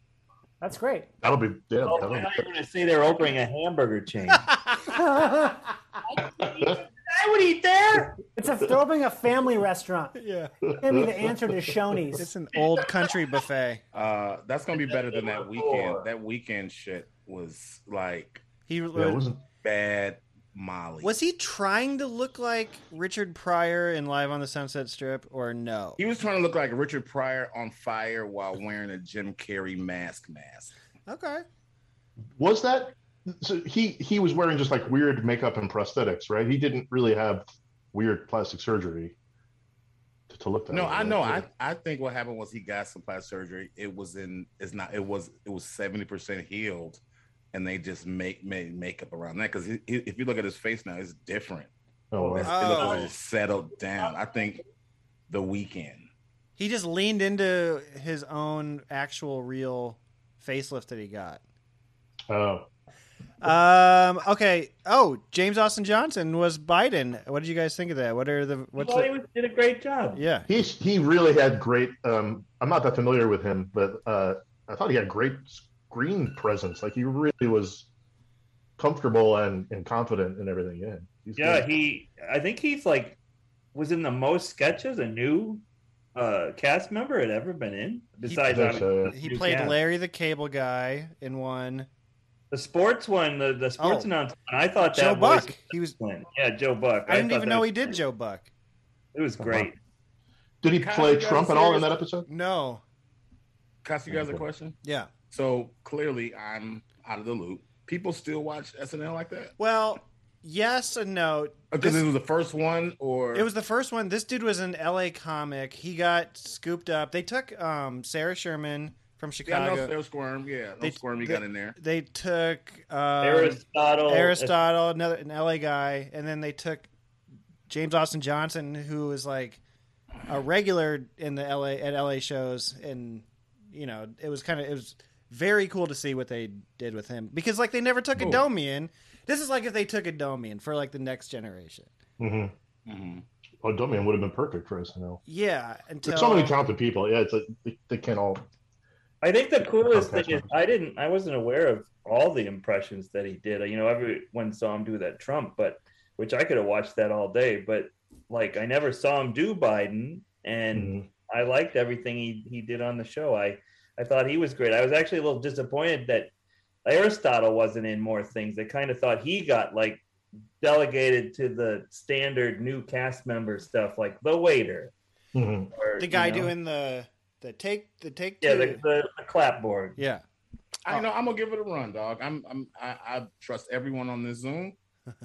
That's great. that'll be yeah, Oh, that'll I be thought you were going to say they're opening a hamburger chain. I would eat there. It's a they're opening a family restaurant. Yeah. It's gonna be the answer to Shoney's. It's an old country buffet. Uh, that's gonna be better than that weekend. That weekend shit was like he it was- bad Molly. Was he trying to look like Richard Pryor in Live on the Sunset Strip or no? He was trying to look like Richard Pryor on fire while wearing a Jim Carrey mask mask. Okay. was that so he he was wearing just like weird makeup and prosthetics right he didn't really have weird plastic surgery to, to look that No, way, I right? know. I, I think what happened was he got some plastic surgery. It was in it's not it was it was seventy percent healed, and they just make made makeup around that because if you look at his face now, it's different. Oh, wow. It's- it looks like Oh. it's settled down. I think the weekend. He just leaned into his own actual real facelift that he got. oh Um, okay. Oh, James Austin Johnson was Biden. What did you guys think of that? What are the I what's thought he the, was, did a great job. yeah he's he really had great um i'm not that familiar with him but uh i thought he had great screen presence like he really was comfortable and and confident in everything yeah he's Yeah, good. he. I think he's like was in the most sketches a new uh cast member had ever been in. Besides, I think so, yeah. obviously, he Duke played Adams. Larry the Cable Guy in one. The sports one, the, the sports Oh. announcement. I thought that Joe voice Buck. He was. was- Yeah, Joe Buck. I didn't thought even that know was- he did Joe Buck. It was great. did he Kyle, play you guys trump at all in serious? that episode No. Can I ask you guys a question? Yeah. So clearly, I'm out of the loop. People still watch SNL like that Well, yes and no. because it was the first one, or It was the first one. This dude was an LA comic. He got scooped up. They took um, Sarah Sherman from Yeah, I know Chicago. Sarah Squirm. Yeah, no They- Squirm. You they- got in there. They took um, Aristotle. Aristotle, another an LA guy, and then they took James Austin Johnson, who was like a regular in the LA at LA shows, and you know it was kind of it was very cool to see what they did with him because like they never took a Cool. Domian. This is like if they took a Domian for like the next generation. Mhm. Mhm. Oh, Dumman would have been perfect for SNL. Yeah, There's so many talented people. Yeah, it's like they, they can't all. I think the coolest thing is I didn't I wasn't aware of all the impressions that he did. You know, everyone saw him do that Trump, but which I could have watched that all day, but like I never saw him do Biden and I liked everything he, he did on the show. I I thought he was great. I was actually a little disappointed that Aristotle wasn't in more things. I kind of thought he got like delegated to the standard new cast member stuff like the waiter. or, the guy you know, doing the the take the take yeah, two. the, the, the clapboard. Yeah. I know I'm gonna give it a run, dog. I'm I'm I, I trust everyone on this Zoom,